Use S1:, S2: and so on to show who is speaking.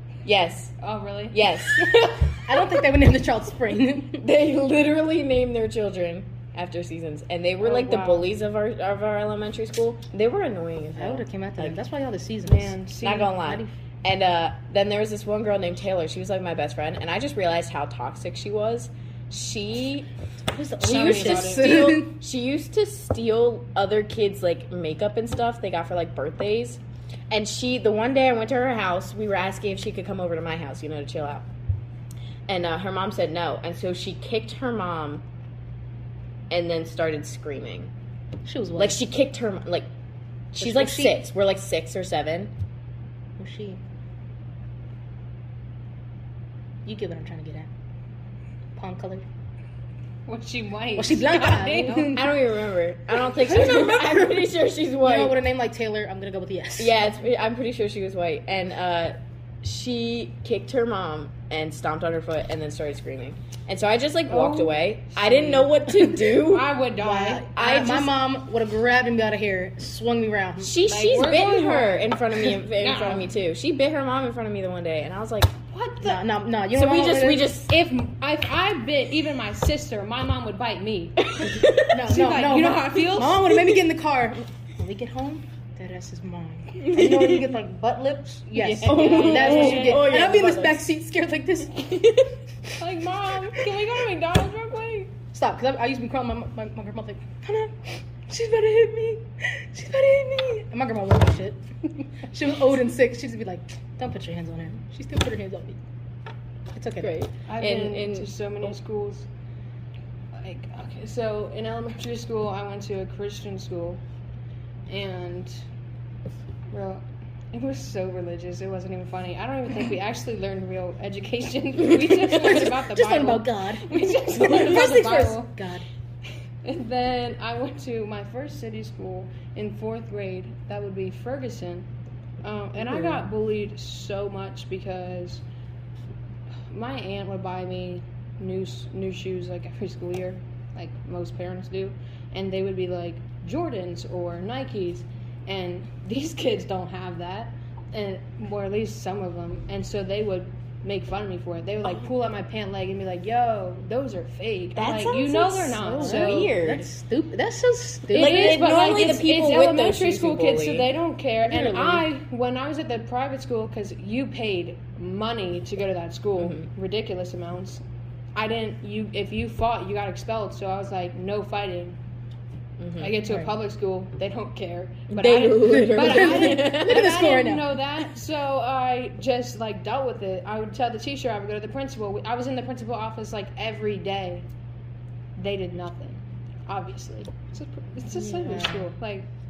S1: Yes,
S2: Oh really?
S1: yes.
S3: I don't think they would name the child Spring.
S1: they literally named their children after seasons, and they were
S2: Oh,
S1: like the bullies of our of our elementary school. They were annoying as
S3: I would have came them.
S1: Like,
S3: That's why y'all the seasons.
S2: Man,
S1: Not gonna lie. And uh, then there was this one girl named Taylor. She was like my best friend, and I just realized how toxic she was. She she used to steal. She used to steal other kids' like makeup and stuff they got for like birthdays. And she, the one day I went to her house, we were asking if she could come over to my house, you know, to chill out. And uh, her mom said no, and so she kicked her mom, and then started screaming.
S3: She was what?
S1: Like she kicked her, like she's
S3: Was
S1: like
S3: she-
S1: six. We're like six or seven.
S3: Was she? You get what I'm trying to get at. Palm colored.
S2: Was she white?
S3: Was she?
S2: Goddamn.
S1: I don't even remember. I don't think she's. I'm pretty sure she's white.
S3: You know, with a name like Taylor, I'm gonna go with yes.
S1: Yeah, it's, I'm pretty sure she was white. And uh, she kicked her mom and stomped on her foot and then started screaming. And so I just like walked
S2: Oh,
S1: away. I didn't know what to do.
S2: I would die.
S1: I
S3: I, my
S1: just-
S3: mom would have grabbed me out of here, swung me around.
S1: She
S2: Like,
S1: she's bitten her
S2: home.
S1: in front of me in, in
S2: Nuh-uh.
S1: front of me too. She bit her mom in front of me the one day, and I was like,
S2: What the?
S3: no, no, no. You
S1: so
S3: know
S1: we just we just
S2: If if I bit even my sister, my mom would bite me.
S3: no,
S2: She's
S3: no,
S2: like,
S3: no.
S2: you know how it feels?
S3: My mom would have made me get in the car. When we get home, that ass is mine. And you know when you get like butt lips? Yes, oh,
S2: Yeah.
S3: that's what you get.
S1: Oh,
S3: and I'd be in
S1: the
S3: this back seat, scared like this.
S2: Like, mom, can we go to McDonald's real quick?
S3: Stop, because I, I used to be crying. My, my, my grandma like, Hannah, she's about to hit me. She's about to hit me. And my grandma loved that shit. she was old and sick. She'd be like, don't put your hands on her. She still put her hands on me. It's okay.
S1: great.
S2: I've
S1: And-
S2: been to so many oh. schools. Like, okay, so in elementary school, I went to a Christian school, and, bro, it was so religious. It wasn't even funny. I don't even think we actually learned real education. we just learned about the
S3: just
S2: Bible.
S3: about God.
S2: We just learned about the Bible.
S3: first. God.
S2: And then I went to my first city school in fourth grade. That would be Ferguson. Um, and I got bullied so much because my aunt would buy me new new shoes like every school year, like most parents do, and they would be like Jordans or Nikes, and these kids don't have that, and or at least some of them, and so they would make fun of me for it. They would like pull out my pant leg and be like, "Yo, those are fake." I'm
S1: That
S2: like, you know they're not.
S1: so
S2: So
S1: weird.
S3: That's stupid. That's so stupid.
S2: it
S1: Like,
S2: is,
S1: it-
S2: but like,
S1: the people
S2: it's
S1: with
S2: elementary
S1: shoes
S2: school
S1: who
S2: kids, so they don't care. And I, when I was at the private school, because you paid money to go to that school,
S1: Mhm.
S2: ridiculous amounts. I didn't. You, if you fought, you got expelled. So I was like, no fighting.
S1: Mhm.
S2: I get to a public school, they don't care. But
S1: They
S2: I didn't, but I didn't,
S1: Look
S3: at
S2: but
S3: this
S2: I didn't
S3: now.
S2: know that, so I just like dealt with it. I would tell the teacher, I would go to the principal. I was in the principal office like every day. They did nothing, obviously. It's a, it's Sunday
S3: Yeah.
S2: school, like.